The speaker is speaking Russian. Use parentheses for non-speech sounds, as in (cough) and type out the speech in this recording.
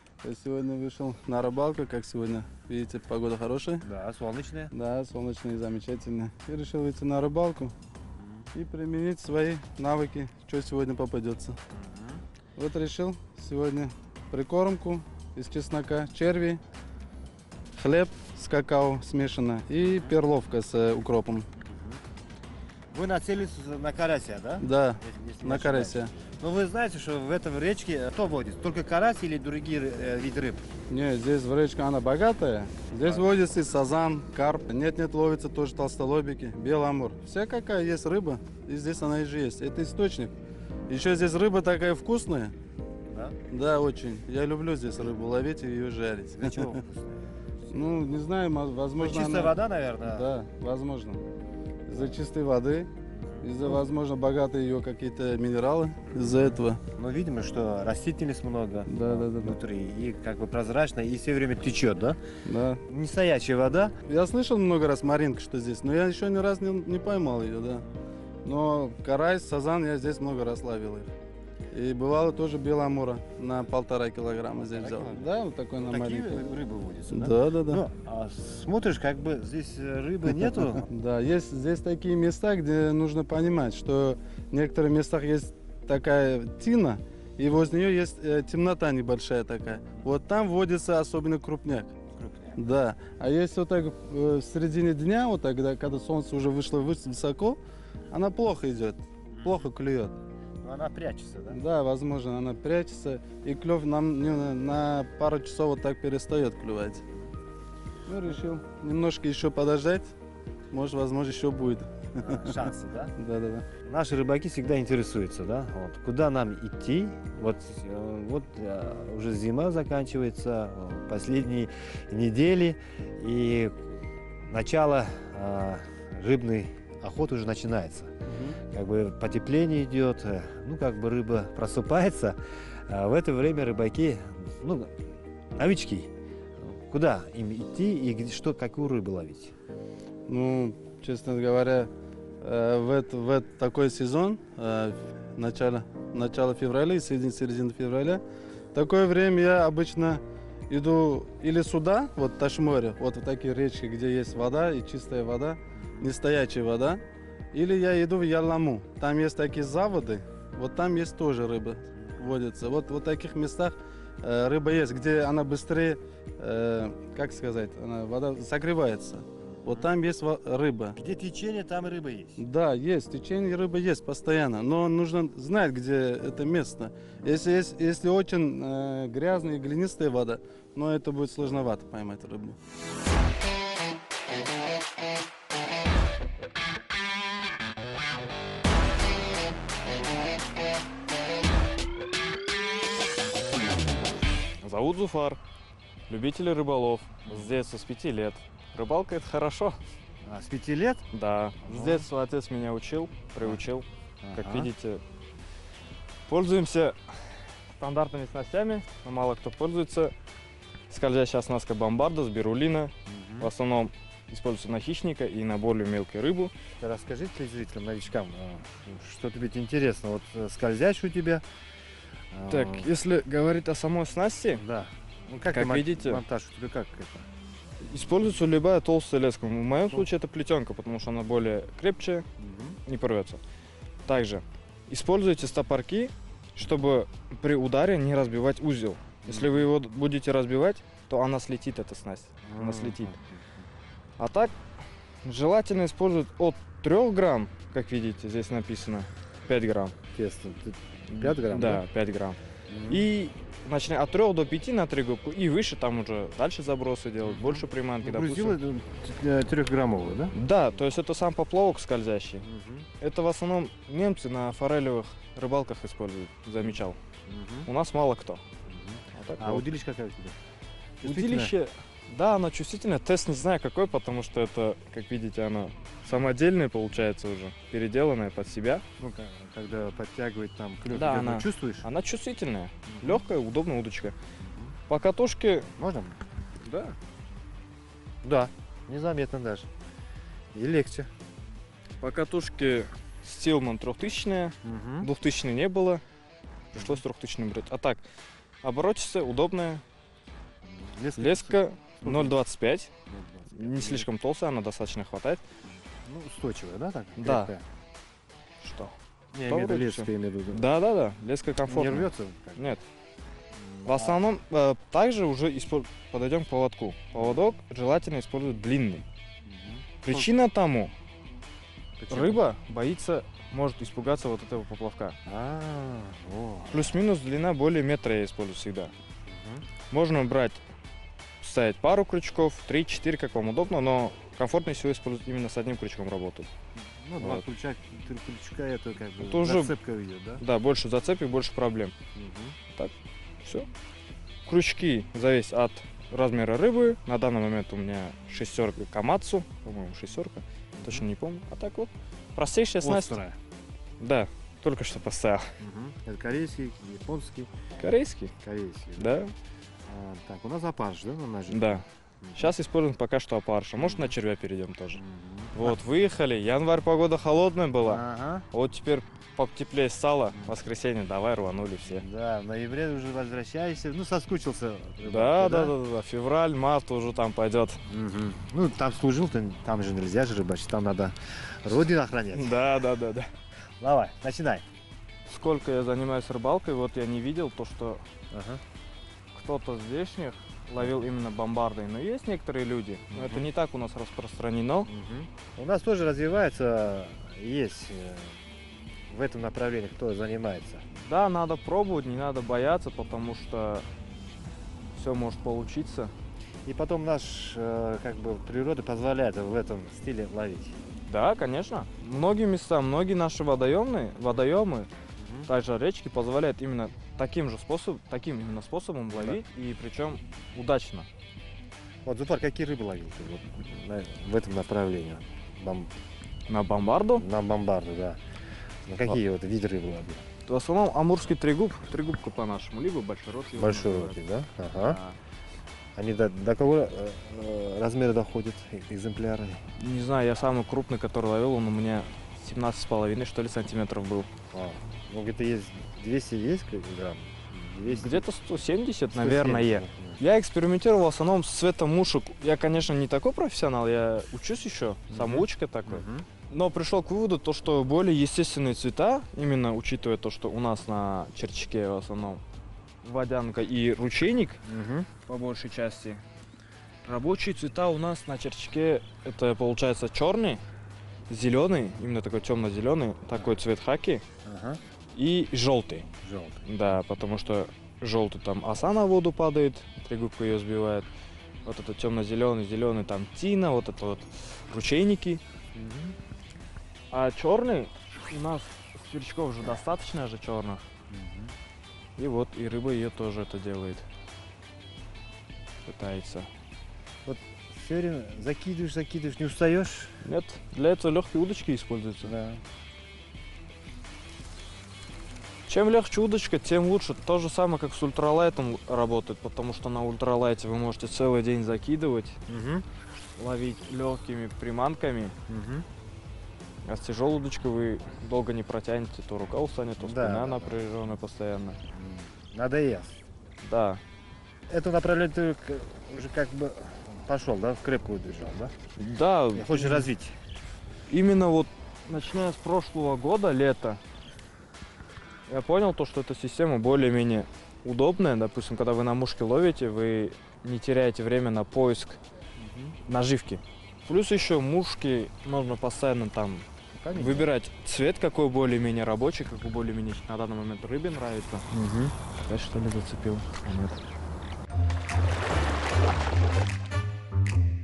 Я сегодня вышел на рыбалку, как сегодня. Видите, погода хорошая. Да, солнечные. Да, солнечно и замечательно. И решил выйти на рыбалку и применить свои навыки, что сегодня попадется. Вот решил сегодня прикормку из чеснока, черви, хлеб с какао смешано и перловка с э, укропом. Вы нацелились на карася, да? Да, на карася. Но вы знаете, что в этом речке кто водит? Только карась или другие э, виды рыб? Не, здесь в речке она богатая. Здесь водится и сазан, карп. Нет-нет, ловится тоже толстолобики, белый амур. Вся какая есть рыба, и здесь она и же есть. Это источник. Еще здесь рыба такая вкусная. Да? Да, очень. Я люблю здесь рыбу ловить и ее жарить. Для чего? (laughs) Ну, не знаю, мо- Ну, возможно... чистая она- вода, наверное. Да, возможно. Из-за чистой воды, из-за, возможно, богатые ее какие-то минералы. Из-за этого. Но видимо, что растительность много Да, да, да, да. внутри. И как бы прозрачно, и все время течет, да? Да. Не стоячая вода. Я слышал много раз Маринка, что здесь, но я еще ни раз не, не поймал ее, да. Но карась, сазан я здесь много раз ловил их. И бывало тоже беломора на полтора килограмма здесь взял. Да, вот такой на Такие рыбы водятся, да? Да, да, да. Ну, а смотришь, как бы здесь э, рыбы нету. (laughs) Да, есть здесь такие места, где нужно понимать, что в некоторых местах есть такая тина, и возле нее есть э, темнота небольшая такая. Вот там водится особенно крупняк. Да. А если вот так э, в середине дня, вот тогда, когда солнце уже вышло выс- высоко, она плохо идет, плохо клюет. Она прячется, да? Да, возможно, она прячется, и клев нам не- на пару часов вот так перестает клювать. Ну, решил немножко еще подождать, может, возможно, еще будет. А, Шансы, да? (laughs) Да-да-да. Наши рыбаки всегда интересуются, да, вот, куда нам идти. Вот, э, вот э, уже зима заканчивается, э, последние недели, и начало рыбной охоты уже начинается. Как бы потепление идет, э, ну как бы рыба (laughs) просыпается. А в это время рыбаки, ну, новички, куда им идти и что, какую рыбу ловить? Ну, честно говоря, э, в, это, в это- такой сезон, э, начало, начало февраля и середина, середина февраля, такое время я обычно иду или сюда, вот Ташморе, вот в такие речки, где есть вода и чистая вода, не стоячая вода, или я иду в Яламу, там есть такие заводы, вот там есть тоже рыба водится. Вот в таких местах э, рыба есть, где она быстрее, э, как сказать, она, вода согревается. Вот там есть рыба. Где течение, там и рыба есть. Да, есть, течение рыбы есть постоянно, но нужно знать, где это место. Если, есть, если очень э, грязная и глинистая вода, но это будет сложновато поймать рыбу. Зовут Зуфар. Любитель рыболов. С детства, с пяти лет. Рыбалка это хорошо. А, с пяти лет? Да. С Ну. детства отец меня учил, приучил. Как Ага. видите, пользуемся стандартными снастями, но мало кто пользуется. Скользящая оснастка бомбарда с бирулина. Мгм. В основном используется на хищника и на более мелкую рыбу. Расскажи телезрителям, новичкам, а, что тебе интересно. Вот э, скользящий у тебя. Так, если говорить о самой снасти, Да. Ну, как, как видите- монтаж у тебя как это? используется любая толстая леска. В моем случае это плетенка, потому что она более крепче, не порвется. Также используйте стопорки, чтобы при ударе не разбивать узел. Если вы его будете разбивать, то она слетит, эта снасть. Она слетит. А так, желательно использовать от 3 грамм, как видите, здесь написано, 5 грамм. Тесто. Ты- 5 грамм, Да, 5 грамм. И начиная от 3 до 5 на трегубку, и выше там уже дальше забросы делать, больше приманки, Нагрузила допустим. э, трехграммовую, да? Да, то есть это сам поплавок скользящий. Это в основном немцы на форелевых рыбалках используют, замечал. У нас мало кто. А, так А вот. удилище какая у тебя? Удилище, да, оно чувствительное. Тест не знаю какой, потому что это, как видите, оно самодельное получается уже, переделанное под себя. Ну, когда подтягивает там клюв, Да, она- чувствуешь? Она чувствительная, легкая, удобная удочка. По катушке, Можно? да, Да. Незаметно даже. И легче. по катушке Стилман 3000 2000 не было. пришлось трехтысячный брать. А так, оборотица удобная, Леска? леска? 0,25, 0,25. не слишком толстая, она достаточно хватает. Ну, устойчивая, да, так? Да. Крепкая? Что? Не, я Да, имею в виду леска, я имею в виду. Да-да-да, леска Не комфортная. рвется? как? Нет. М, В основном, э, также уже испо- подойдем к поводку. Поводок желательно использовать длинный. Мгм. Причина тому, Почему? рыба боится, может испугаться вот этого поплавка. А. Плюс-минус длина более метра я использую всегда. Мгм. Можно брать, ставить пару крючков, 3-4, как вам удобно, но комфортнее всего использовать именно с одним крючком работать. Ну, два Вот. крючка, три крючка, это как бы Это уже- зацепка идет, да? Да, больше зацепик, больше проблем. Мгм. Все. Крючки зависят от размера рыбы. На данный момент у меня шестерка Камацу, по-моему, шестерка, точно не помню. А так вот, простейшая снасть. Острая. Да, только что поставил. Мгм. Это корейский, японский, Корейский, корейский. да, А, так, у нас опарыш, да, на ножи? да. Сейчас используем пока что опарша. Может, на червя перейдем тоже. Вот, выехали. Январь погода холодная была. Ага. Вот теперь потеплее стало. Воскресенье, давай рванули все. Да, в ноябре уже возвращаешься. Ну, соскучился. Да, да, да, да, да. Февраль, март уже там пойдет. Мгм. Ну, там служил, ты- там же нельзя же рыбачить, там надо родину охранять. Да, да, да, да. Давай, начинай. Сколько я занимаюсь рыбалкой, вот я не видел то, что Ага. Кто-то здешних ловил именно бомбардой. Но есть некоторые люди, но это Мгм. не так у нас распространено. Мгм. У нас тоже развивается, есть э, в этом направлении, кто занимается. Да, надо пробовать, не надо бояться, потому что все может получиться. И потом наш, э, как бы, природа позволяет в этом стиле ловить. Да, конечно. Многие места, многие наши водоемные, водоемы, также речки позволяют именно таким же способом, таким именно способом ловить, и причем удачно. Вот, Зуфар, какие рыбы ловил ты вот на- в этом направлении? Бом- На бомбарду на бомбарду, да. На какие вот виды рыбы ловил? в основном амурский тригуб, тригубка по-нашему, либо большерот. его Большой руки, да? Ага. Да. Они до, до какого э, э, размера доходят э- экземпляры? Не знаю, я самый крупный, который ловил, он у меня 17,5 что ли сантиметров был. А, ну где-то есть 200 есть грамм? 200? Где-то 170, 170, наверное. наверное. Я экспериментировал в основном с цветом мушек. Я, конечно, не такой профессионал, я учусь еще, самоучка такой. Мгм. Но пришел к выводу, то, что более естественные цвета, именно учитывая то, что у нас на черчаке в основном водянка и ручейник, Мгм. по большей части. Рабочие цвета у нас на черчаке это получается черный, зеленый, именно такой темно-зеленый, такой цвет хаки Ага. и желтый. Желтый. Да, потому что желтый там оса на воду падает, тригубка ее сбивает. Вот это темно-зеленый, зеленый там тина, вот это вот ручейники. А черный у нас сверчков уже достаточно же черных. И вот и рыба ее тоже это делает. Пытается. Все время закидываешь, закидываешь, не устаешь? Нет, для этого легкие удочки используются. Да. Чем легче удочка, тем лучше. То же самое, как с ультралайтом работает, потому что на ультралайте вы можете целый день закидывать, Угу. ловить легкими приманками. А с тяжелой удочкой вы долго не протянете, то рука устанет, то Да, спина да, да. напряженная постоянно. Надоест. Да, Это направление ты уже как бы пошел, да, в крепкую движал, да? да. И хочешь развить. Именно вот начиная с прошлого года, лета, я понял то, что эта система более-менее удобная. Допустим, когда вы на мушке ловите, вы не теряете время на поиск наживки. Плюс еще мушки можно постоянно там выбирать цвет, какой более-менее рабочий, какой более-менее на данный момент рыбе нравится. Угу. Я что ли зацепил? Нет.